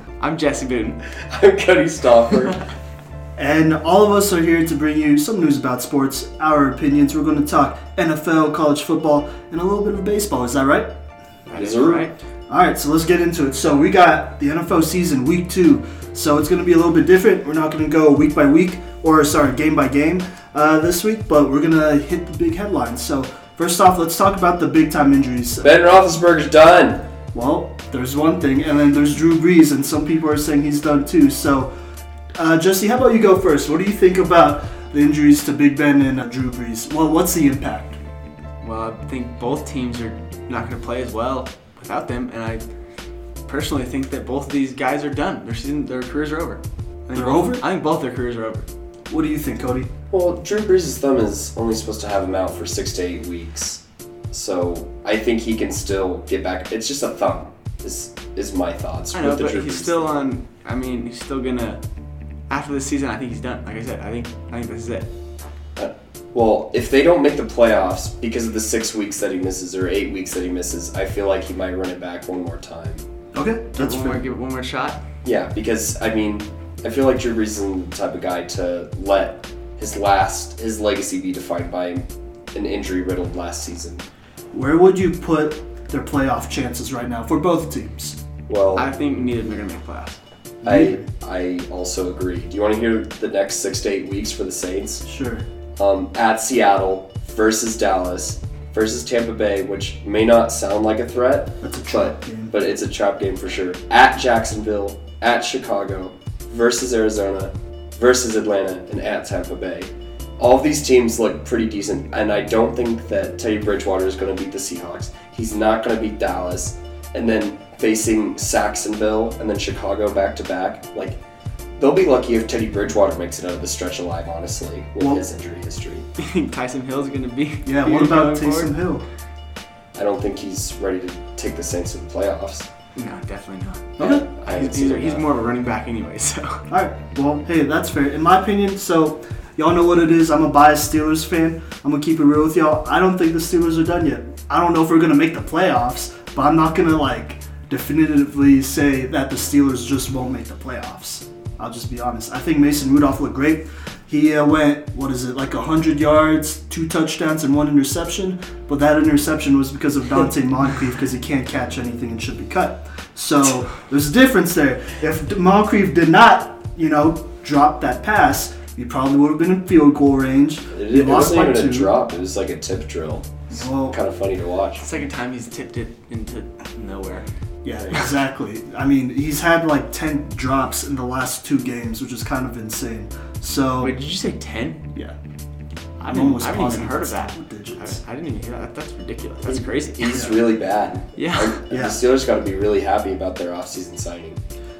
I'm Jesse Boone. I'm Cody Stoffer. And all of us are here to bring you some news about sports, our opinions. We're going to talk NFL, college football, and a little bit of baseball. Is that right? That Yes, is sir. right. All right, so let's get into it. So we got the NFL season week two. So it's going to be a little bit different. We're not going to go week by week or sorry, game by game uh, this week, but we're going to hit the big headlines. So first off, let's talk about the big time injuries. ben Roethlisberger's done. Well, there's one thing, and then there's Drew Brees, and some people are saying he's done too. So uh, Jesse, how about you go first? What do you think about the injuries to Big Ben and uh, Drew Brees? Well, what's the impact? Well, I think both teams are not going to play as well without them, and I personally think that both of these guys are done. Their season, their careers are over. I think They're both- over? I think both their careers are over. What do you think, Cody? Well, Drew Brees' thumb is only supposed to have him out for six to eight weeks, so I think he can still get back. It's just a thumb. Is is my thoughts I know, with the but Drew he's Brees still thing. on. I mean, he's still gonna. After this season, I think he's done. Like I said, I think I think this is it. Uh, Well, if they don't make the playoffs because of the six weeks that he misses or eight weeks that he misses, I feel like he might run it back one more time. Okay, that's one fair. more, give it one more shot. Yeah, because I mean, I feel like Drew Brees isn't the type of guy to let his last his legacy be defined by an injury riddled last season. Where would you put their playoff chances right now for both teams? Well, I think neither of them are gonna make playoffs. I I also agree. Do you want to hear the next six to eight weeks for the Saints? Sure. Um, at Seattle versus Dallas versus Tampa Bay, which may not sound like a threat, That's a trap but game. but it's a trap game for sure. At Jacksonville, at Chicago, versus Arizona, versus Atlanta, and at Tampa Bay. All of these teams look pretty decent, and I don't think that Teddy Bridgewater is going to beat the Seahawks. He's not going to beat Dallas, and then facing Saxonville and then Chicago back to back, like. They'll be lucky if Teddy Bridgewater makes it out of the stretch alive, honestly, with Well- his injury history. You think Tyson Hill's gonna be? Yeah, be what about Taysom going forward? Hill? I don't think he's ready to take the Saints to the playoffs. No, definitely not. Okay. I haven't He's, seen he's, him he's yet. more of a running back anyway, so. All right. Well, hey, that's fair. In my opinion, so y'all know what it is. I'm a biased Steelers fan. I'm gonna keep it real with y'all. I don't think the Steelers are done yet. I don't know if we're gonna make the playoffs, but I'm not gonna like definitively say that the Steelers just won't make the playoffs. I'll just be honest. I think Mason Rudolph looked great. He uh, went what is it like 100 yards, two touchdowns, and one interception. But that interception was because of Dante Moncrief because he can't catch anything and should be cut. So there's a difference there. If D- Moncrief did not, you know, drop that pass, you probably would have been in field goal range. It, You it lost wasn't by even a two. drop. It was like a tip drill. It's Well- kind of funny to watch. Second time he's tipped it into nowhere. Yeah, exactly. I mean, he's had like 10 drops in the last two games, which is kind of insane. So Wait, did you say 10? yeah, I I'm didn't- almost I haven't positive even heard of it's that. double digits. I, I didn't even hear that. That's ridiculous. That's crazy. He's really bad. Yeah. And Yeah. The Steelers got to be really happy about their offseason signing.